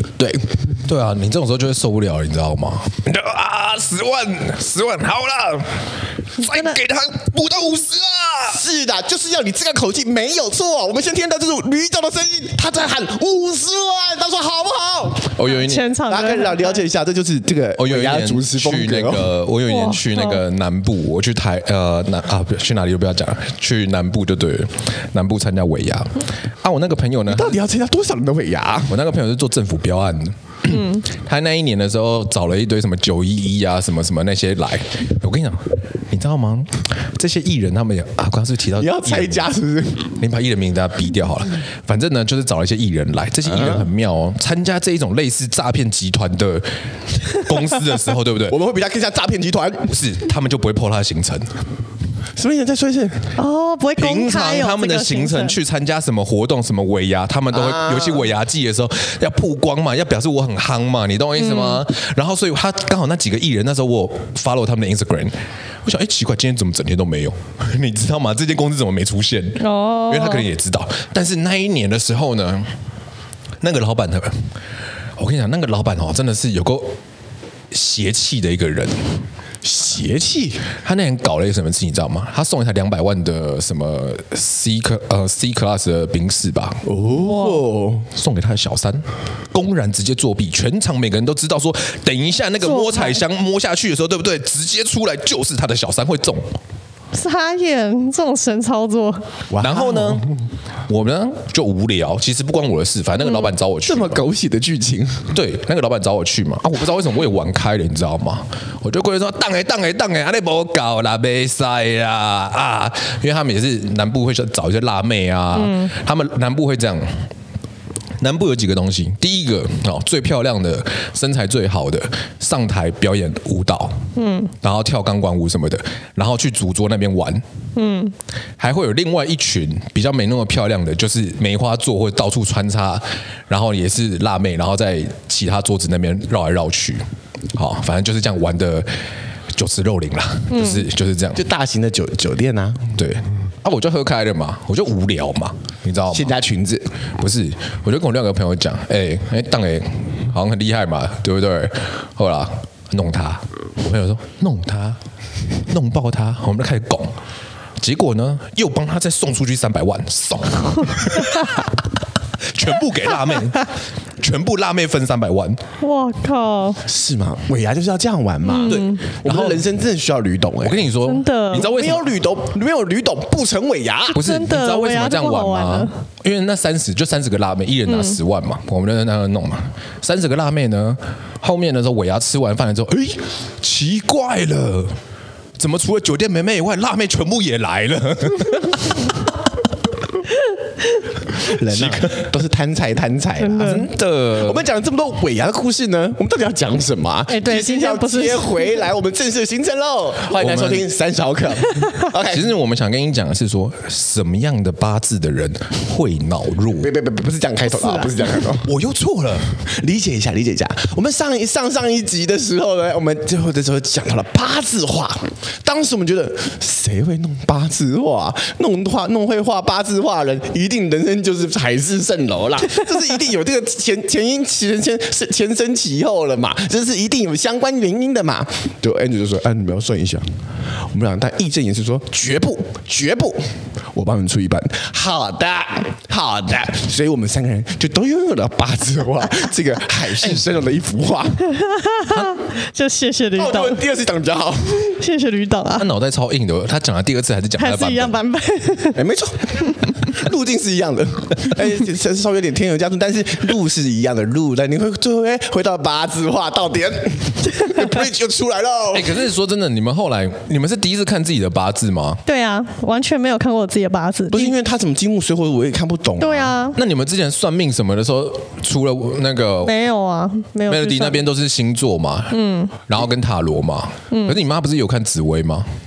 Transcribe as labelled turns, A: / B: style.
A: 对，
B: 对啊，你这种时候就会受不了，你知道吗？你就啊，十万，十万，好了，再给他补到五十啊！
A: 是的，就是要你这个口气没有错。我们先听到这种驴叫的声音，他在喊五十万，他说好不好？
B: 我有一
C: 全
B: 年，
C: 场
A: 大家可以了了解一下，这就是这个
B: 哦我有一
A: 家
B: 年
A: 主持风
B: 去
A: 格
B: 那
A: 哦。
B: 个，我有一年去那个南部，我去台呃南啊，不去哪里就不要讲了，去南部就对了，南部参加尾牙啊，我那个朋友呢，
A: 到底要参加多少人的尾牙？
B: 我那个朋友是做政府标案的。他那一年的时候找了一堆什么九一一啊，什么什么那些来。我跟你讲，你知道吗？这些艺人他们也啊，刚刚是不是提到
A: 你要
B: 艺人
A: 参加是不是？
B: 你把艺人名给大家逼掉好了。反正呢，就是找了一些艺人来，这些艺人很妙哦。
A: 嗯
B: 参加这一种类似诈骗集团的公司的时候，对不对
A: 我？们会比他更像诈骗集团。
B: 不是，他们就不会破他的行程。
A: 什么意思？再说一次。
C: 哦，不会公
B: 平
C: 开
B: 常
C: 有
B: 他们的
C: 这个
B: 行
C: 行
B: 程去参加什么活动、什么尾牙，他们都会，
A: 啊
B: 尤其尾牙季的时候要曝光嘛，要表示我很夯嘛，你懂我意思吗？
C: 嗯
B: 然后所以他刚好那几个艺人，那时候我有 follow 他们的 Instagram，我想哎奇怪，今天怎么整天都没有？你知道吗？这间公司怎么没出现？
C: 哦
B: 因为他可能也知道，但是那一年的时候呢，那个老板呢，我跟你讲，那个老板哦，真的是有够邪气的一个人。
A: 邪气，
B: 他那天搞了一个什么事情，你知道吗？他送一台两百万的什么 C 克呃 C class 的宾士吧，
A: 哦，
B: 送给他的小三，公然直接作弊，全场每个人都知道说，等一下那个摸彩箱摸下去的时候，对不对？直接出来就是他的小三会中。
C: 傻眼，这种神操作，
A: 哇哦
B: 然后呢，我呢就无聊，其实不关我的事，反
A: 嗯
B: 正那个老板找我去
A: 这
B: 嘛，
A: 么狗血的剧情，
B: 对，那个老板找我去嘛，啊，我不知道为什么我也玩开了，你知道吗？我就过去说，当哎当哎当哎，阿内不搞啦，没塞啦啊，因为他们也是南部会找一些辣妹啊，他们南部会这样。南部有几个东西，第一个哦，最漂亮的、身材最好的上台表演舞蹈，嗯，然后跳钢管舞什么的，然后去主桌那边玩，嗯，还会有另外一群比较没那么漂亮的，就是梅花座或者到处穿插，然后也是辣妹，然后在其他桌子那边绕来绕去，好、反正就是这样玩的酒池肉林啦，就是就是这样
A: 就，大型的酒酒店啊，
B: 对。啊，我就喝开了嘛，我就无聊嘛，你知道吗？
A: 先加裙子，
B: 不是，我就跟我另外一个朋友讲，哎、哎，当哎、好像很厉害嘛，对不对？后来弄他，我朋友说弄他，弄爆他，我们就开始拱，结果呢，又帮他再送出去三百万，送， 全部给辣妹，全部辣妹分三百万，
C: 我靠，
A: 是吗？尾牙就是要这样玩嘛，对，嗯我们的人生真的需要吕董哎
B: 我，跟你说，
C: 真的
B: 你知道为
A: 没
B: 什么
A: 有？吕董，没有吕董不成尾牙，
B: 不是，
C: 真
B: 你
C: 的
B: 知道为什么这样玩
C: 尾牙就不好玩
B: 吗
C: 了？嗯
B: 因为那三十就三十个辣妹，一人拿十万嘛，我们就在那儿弄嘛。三十个辣妹呢，后面的时候尾牙吃完饭了之后，哎，奇怪了，怎么除了酒店妹妹以外，辣妹全部也来 了？
A: 人啊都是贪财贪财啊啦。
C: 真
B: 真的，
A: 我们讲了这么多尾牙的故事呢，我们到底要讲什么啊？
C: 哎对
A: 其实
C: 今天
A: 要
C: 不是
A: 接回来 我们正式的行程喽。欢迎大家收听三小 可。OK，
B: 其实我们想跟你讲的是说，什么样的八字的人会恼 弱？
A: 别别别，不是这样开头啊，不是这样开头。
B: 我又错了，
A: 理解一下，理解一下。我们上一上上一集的时候呢，我们最后的时候讲到了八字画。当时我们觉得，谁会弄八字画？弄画弄会画八字画的人，一定人生就是海市蜃楼啦。这是一定有这个前前因前前前生其后了嘛，这是一定有相关原因的嘛。就 Andrew 就说：“哎、你们要算一下。”我们俩但义正言辞说：“绝不，绝不，我帮你们出一半。”好的，好的。所以我们三个人就都拥有了八字 画这个海市蜃楼的一幅画。
C: 就谢谢吕
A: 那我觉
C: 董
A: 得，第二次讲得比较好。
C: 谢谢吕董啊
B: 他，脑袋超硬的，他讲的第二次还是讲他
C: 还
B: 的版
C: 是一样
B: 本。
C: 版本，
A: 哎，没错， 路径是一样的，哎，稍稍微有点添油加醋，但是路是一样的路。但你会最后哎回到八字画到点 ，bridge 就出来喽
B: 哎、。可是说真的，你们后来你们是第一次看自己的八字吗？
C: 对啊，完全没有看过我自己的八字，
A: 不是因为他怎么金木水火，我也看不懂、
C: 对，啊，
B: 那你们之前算命什么的时候，除了那个
C: 没有啊，没有去
B: Melody
C: 算
B: 那边都是星座嘛，嗯，然后跟塔罗嘛，
C: 嗯
B: 可是你妈不是有看紫薇吗？